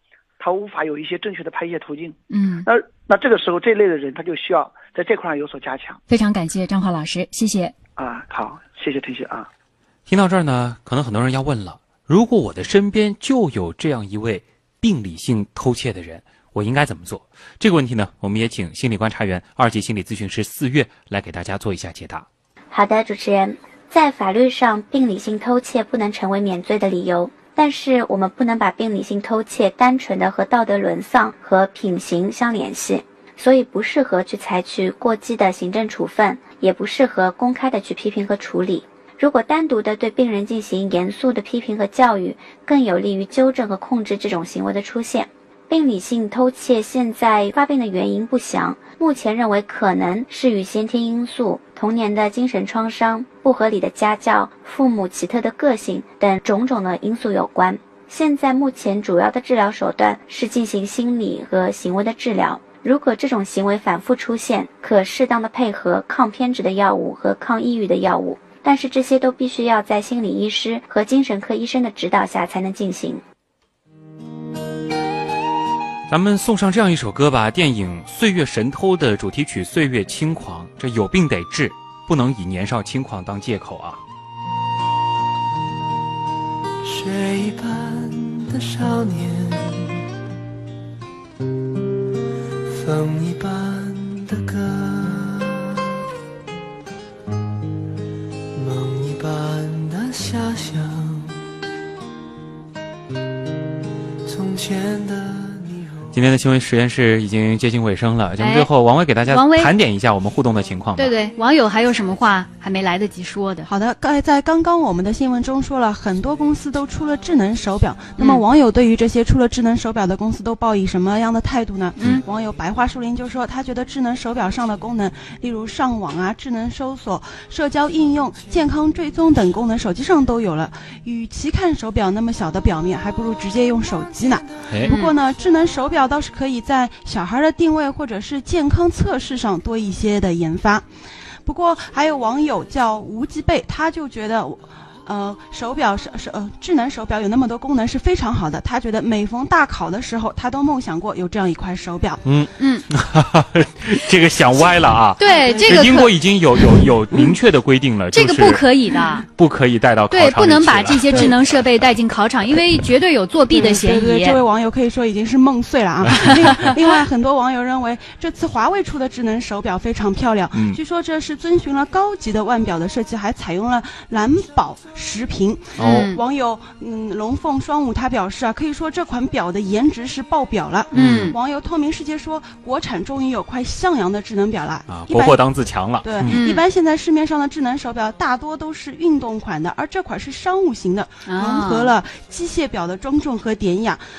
他无法有一些正确的排泄途径。嗯，那那这个时候，这类的人他就需要在这块儿有所加强非常感谢张华老师，谢谢。啊。好，谢谢陈旭啊。听到这儿呢，可能很多人要问了：如果我的身边就有这样一位病理性偷窃的人，我应该怎么做？这个问题呢，我们也请心理观察员、二级心理咨询师四月来给大家做一下解答。好的，主持人，在法律上，病理性偷窃不能成为免罪的理由，但是我们不能把病理性偷窃单纯的和道德沦丧和品行相联系，所以不适合去采取过激的行政处分，也不适合公开的去批评和处理。如果单独的对病人进行严肃的批评和教育，更有利于纠正和控制这种行为的出现。病理性偷窃现在发病的原因不详，目前认为可能是与先天因素、童年的精神创伤、不合理的家教、父母奇特的个性等种种的因素有关。现在目前主要的治疗手段是进行心理和行为的治疗。如果这种行为反复出现，可适当的配合抗偏执的药物和抗抑郁的药物，但是这些都必须要在心理医师和精神科医生的指导下才能进行。咱们送上这样一首歌吧，电影《岁月神偷》的主题曲《岁月轻狂》，这有病得治，不能以年少轻狂当借口啊！水一般的少年，风一般的歌，梦一般的遐想，从前的你容。今天的新闻实验室已经接近尾声了，节目哎最后，王伟给大家王伟盘点一下我们互动的情况吧。对对，网友还有什么话还没来得及说的？好的，刚在刚刚我们的新闻中说了，很多公司都出了智能手表。那么嗯网友对于这些出了智能手表的公司都抱以什么样的态度呢？嗯网友白桦树林就说，他觉得智能手表上的功能，例如上网啊、智能搜索、社交应用、健康追踪等功能，手机上都有了。与其看手表那么小的表面，还不如直接用手机呢。嗯哎不过呢，智能手表倒是可以在小孩的定位或者是健康测试上多一些的研发。不过还有网友叫无极贝，他就觉得。呃，手表是是呃，智能手表有那么多功能是非常好的。他觉得每逢大考的时候，他都梦想过有这样一块手表。嗯 这个想歪了啊！嗯对这个英可国已经有有有明确的规定了，这就个是不可以的，不可以带到考场对，里不能去把了这些智能设备带进考场，因啊为绝对有作弊的嫌疑。对对对，这位网友可以说已经是梦碎了啊。另另外，很多网友认为这次华为出的智能手表非常漂亮，嗯据说这是遵循了高级的腕表的设计，还采用了蓝宝石屏。哦，网友嗯龙凤双舞他表示啊，可以说这款表的颜值是爆表了。嗯网友透明世界说，国产终于有块像样的智能表了啊，一国般货当自强了。对，嗯一般现在市面上的智能手表大多都是运动款的，而这款是商务型的，融啊合了机械表的庄重和典雅，